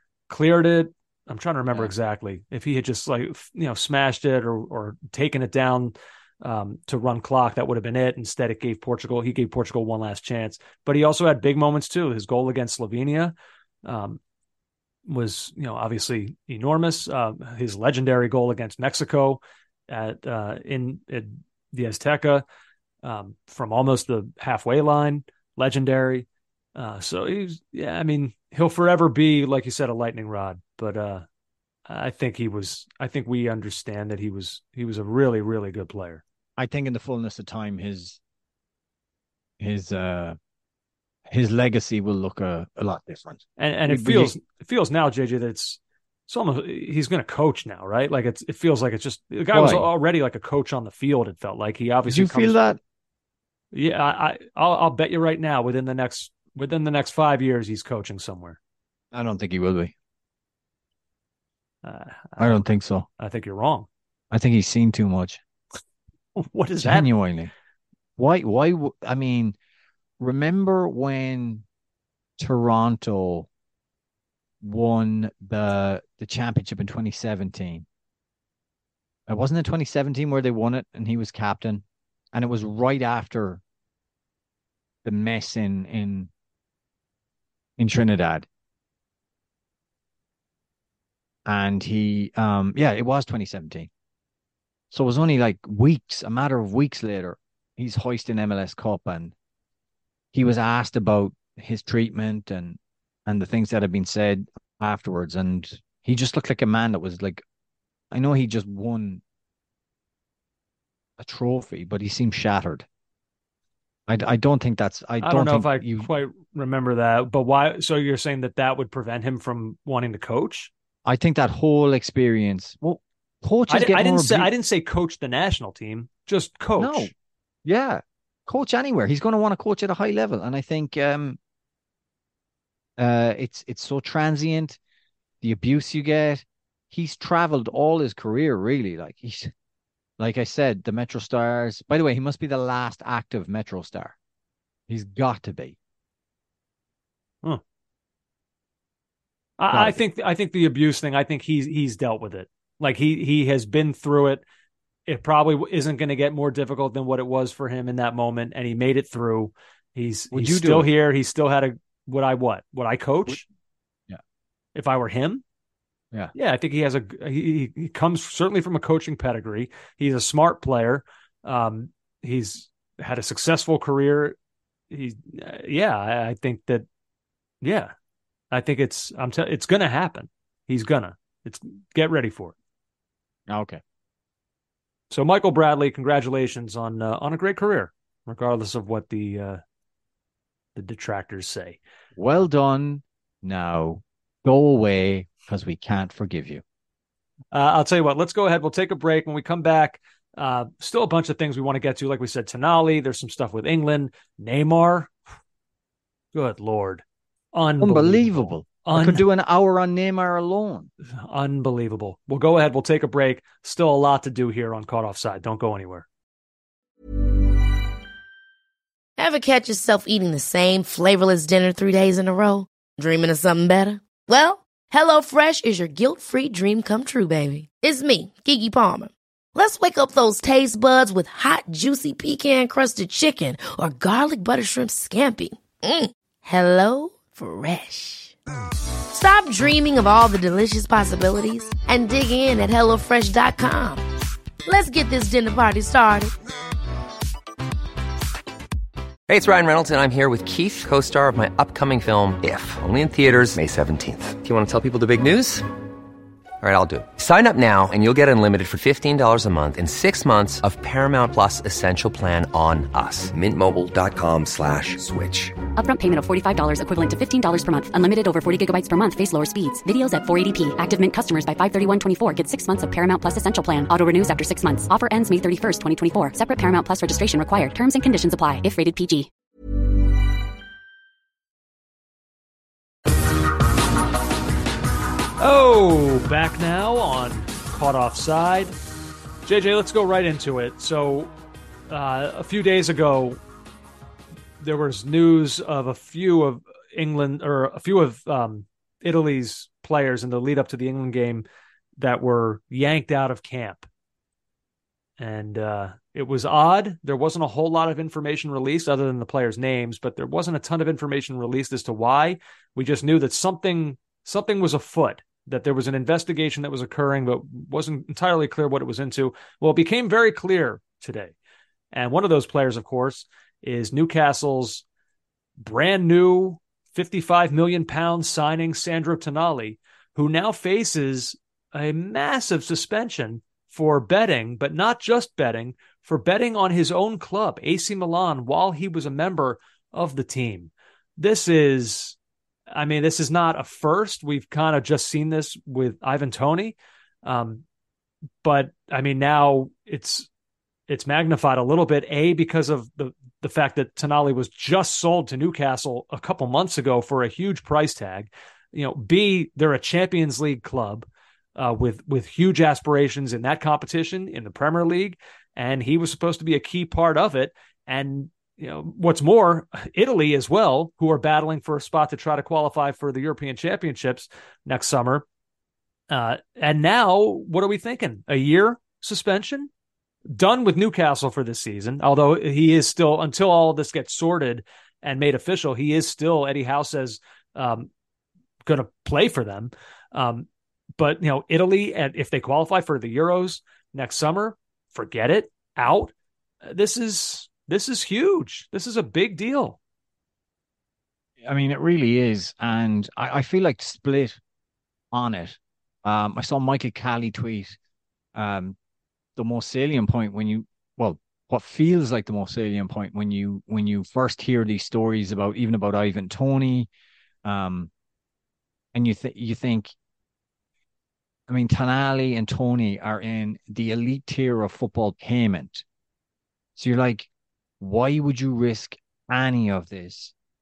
cleared it I'm trying to remember yeah. exactly if he had just like you know smashed it or or taken it down um, to run clock, that would have been it. Instead, it gave Portugal he gave Portugal one last chance. But he also had big moments too. His goal against Slovenia um, was you know obviously enormous. Uh, his legendary goal against Mexico at uh, in, in, the Azteca um, from almost the halfway line, legendary. Uh, so he's yeah, I mean he'll forever be like you said a lightning rod but uh, I think he was. I think we understand that he was. He was a really, really good player. I think in the fullness of time, his his uh his legacy will look a, a lot different. And and it feels it feels now, JJ, that it's it's almost he's going to coach now, right? Like it's it feels like it's just the guy Why? was already like a coach on the field. It felt like he obviously. Did you comes, feel that? Yeah, I, I I'll, I'll bet you right now within the next within the next five years he's coaching somewhere. I don't think he will be. Uh, I, don't think so. I think you're wrong. I think he's seen too much. what is genuinely? That? Why? Why? I mean, remember when Toronto won the the championship in 2017? It wasn't in 2017 where they won it, and he was captain, and it was right after the mess in in in Trinidad. And he um yeah it was 2017 so it was only like weeks a matter of weeks later he's hoisting mls cup and he was asked about his treatment and and the things that had been said afterwards. And he just looked like a man that was like i know he just won a trophy but he seemed shattered I, I don't think that's I don't, don't know if I you... quite remember that, but why? So you're saying that that would prevent him from wanting to coach? I think that whole experience. Well, coach. I, I didn't say I didn't say coach the national team, just coach. No, yeah, coach anywhere. He's going to want to coach at a high level, and I think um, uh, it's it's so transient. The abuse you get. He's traveled all his career, really. Like he's, like I said, the MetroStars. By the way, he must be the last active Metro Star. He's got to be. Huh. I, I think I think the abuse thing. I think he's he's dealt with it. Like he he has been through it. It probably isn't going to get more difficult than what it was for him in that moment, and he made it through. He's Would he's still here. He still had a would I what would I coach? Yeah. If I were him, yeah, yeah, I think he has a he, he comes certainly from a coaching pedigree. He's a smart player. Um, he's had a successful career. He, yeah, I, I think that, yeah, I think it's I'm t- it's gonna happen. He's gonna. It's get ready for it. Okay. So Michael Bradley, congratulations on uh, on a great career, regardless of what the uh, the detractors say. Well done. Now go away because we can't forgive you. Uh, I'll tell you what. Let's go ahead. We'll take a break. When we come back, uh, still a bunch of things we want to get to. Like we said, Tonali. There's some stuff with England. Neymar. Good lord. Unbelievable. Unbelievable. Un- I could do an hour on Neymar alone. Unbelievable. We'll go ahead. We'll take a break. Still a lot to do here on Caught Offside. Don't go anywhere. Ever catch yourself eating the same flavorless dinner three days in a row? Dreaming of something better? Well, HelloFresh is your guilt free dream come true, baby. It's me, Keke Palmer. Let's wake up those taste buds with hot, juicy pecan crusted chicken or garlic butter shrimp scampi. Mm. Hello? Fresh. Stop dreaming of all the delicious possibilities and dig in at HelloFresh.com. Let's get this dinner party started. Hey, it's Ryan Reynolds, and I'm here with Keith, co star of my upcoming film, If, only in theaters, May 17th. Do you want to tell people the big news? All right, I'll do it. Sign up now and you'll get unlimited for $15 a month in six months of Paramount Plus Essential Plan on us. Mintmobile.com slash switch. Upfront payment of $45 equivalent to $15 per month. Unlimited over 40 gigabytes per month. Face lower speeds. Videos at 480p. Active Mint customers by 531.24 get six months of Paramount Plus Essential Plan. Auto renews after six months. Offer ends May 31st, 2024. Separate Paramount Plus registration required. Terms and conditions apply if rated PG. Oh, back now on Caught Offside. JJ, let's go right into it. So, uh, a few days ago, there was news of a few of England or a few of um, Italy's players in the lead up to the England game that were yanked out of camp. And uh, it was odd. There wasn't a whole lot of information released other than the players' names, but there wasn't a ton of information released as to why. We just knew that something something was afoot, that there was an investigation that was occurring, but wasn't entirely clear what it was into. Well, it became very clear today. And one of those players, of course, is Newcastle's brand new 55 million pound signing Sandro Tonali, who now faces a massive suspension for betting, but not just betting, for betting on his own club, AC Milan, while he was a member of the team. This is I mean, this is not a first. We've kind of just seen this with Ivan Toney. Um, but I mean, now it's it's magnified a little bit. A because of the the fact that Tonali was just sold to Newcastle a couple months ago for a huge price tag. You know, B they're a Champions League club uh, with with huge aspirations in that competition in the Premier League, and he was supposed to be a key part of it. And you know, what's more, Italy as well, who are battling for a spot to try to qualify for the European Championships next summer. Uh, and now, what are we thinking? A year suspension? Done with Newcastle for this season, although he is still, until all this gets sorted and made official, he is still, Eddie Howe says, um, going to play for them. Um, but, you know, Italy, and if they qualify for the Euros next summer, forget it, out. This is this is huge. This is a big deal. I mean, it really is. And I, I feel like split on it. Um, I saw Michael Cali tweet um, the most salient point when you, well, what feels like the most salient point when you when you first hear these stories about even about Ivan Toney, um, and you think you think, I mean, Tonali and Toney are in the elite tier of football payment. So you're like, why would you risk any of this